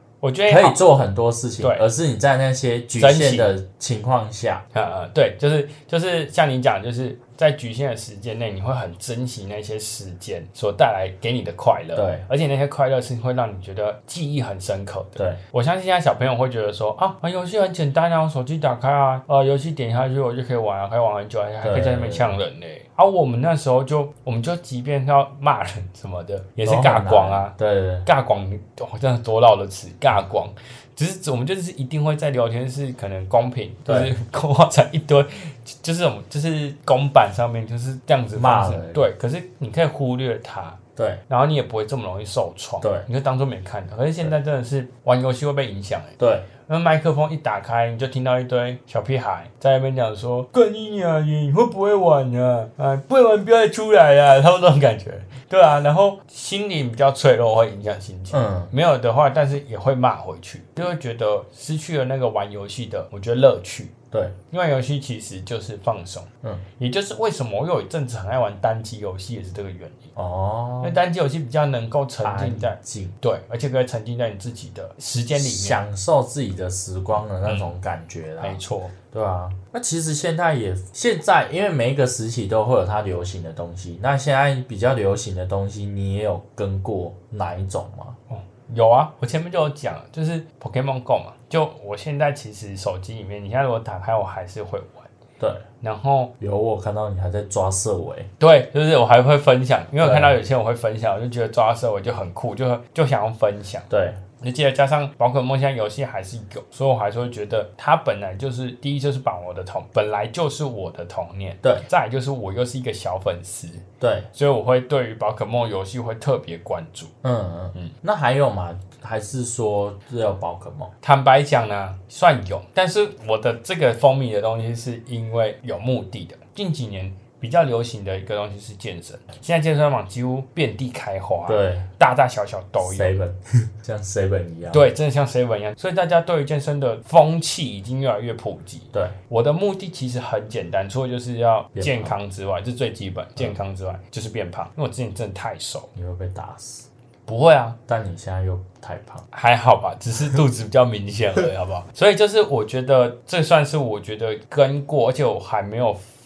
我觉得可好以做很多事情，对而是你在那些局限的情况下，呃，对，就是就是像你讲，就是在局限的时间内，你会很珍惜那些时间所带来给你的快乐。对，而且那些快乐是会让你觉得记忆很深刻的。对，我相信现在小朋友会觉得说啊，啊游戏很简单啊，我手机打开啊，呃，游戏点下去我就可以玩啊，可以玩很久，还还可以在那边呛人呢、啊，我们那时候就，我们就即便要骂人什么的，也是尬光啊，对对对，尬广，哦，这样多绕的词，尬广，只是我们就是一定会在聊天室，可能公屏就是对挂在一堆，就就是我们就是公版上面就是这样子骂方式人对，可是你可以忽略它，对然后你也不会这么容易受创，对你就当做没看到。可是现在真的是玩游戏会被影响欸对，那麦克风一打开，你就听到一堆小屁孩在那边讲说：“干你啊，你会不会玩啊？哎，不会玩不要再出来啊！”他们那种感觉，对啊。然后心灵比较脆弱，会影响心情。嗯，没有的话，但是也会骂回去，就会觉得失去了那个玩游戏的，我觉得乐趣。对，因为游戏其实就是放松，嗯，也就是为什么我有一阵子很爱玩单机游戏，也是这个原因。因为哦，哎单机游戏比较能够沉浸在安静对，而且可以沉浸在你自己的时间里面。嗯享受自己的时光的那种感觉啦，没错，对啊，那其实现在也现在，因为每一个时期都会有它流行的东西，那现在比较流行的东西，你也有跟过哪一种吗？哦，有啊，我前面就有讲了，就是 Pokemon Go 嘛，就我现在其实手机里面，你现在如果打开，我还是会玩。对，然后有我看到你还在抓色尾，对，就是我还会分享，因为我对看到有些人会分享，我就觉得抓色我就很酷，就就想要分享。对，而且加上宝可梦现在游戏还是有，所以我还是会觉得它本来就是第一就是把我的童，本来就是我的童年，对，再来就是我又是一个小粉丝，对，所以我会对于宝可梦游戏会特别关注。嗯嗯嗯。那还有吗？还是说只有宝可梦？坦白讲呢，算有，但是我的这个风靡的东西是因为有目的的。近几年比较流行的一个东西是健身，现在健身房几乎遍地开花，对大大小小都有。 ，seven，像 seven 一样。对，真的像 seven 一样，所以大家对于健身的风气已经越来越普及。对我的目的其实很简单，除了就是要变胖嗯健康之外，这是最基本。健康之外就是变胖，因为我之前真的太瘦。你会被打死。不会啊，但你现在又太胖，还好吧，只是肚子比较明显 而已，好不好？所以就是我觉得这算是我觉得跟过，而且我还没有，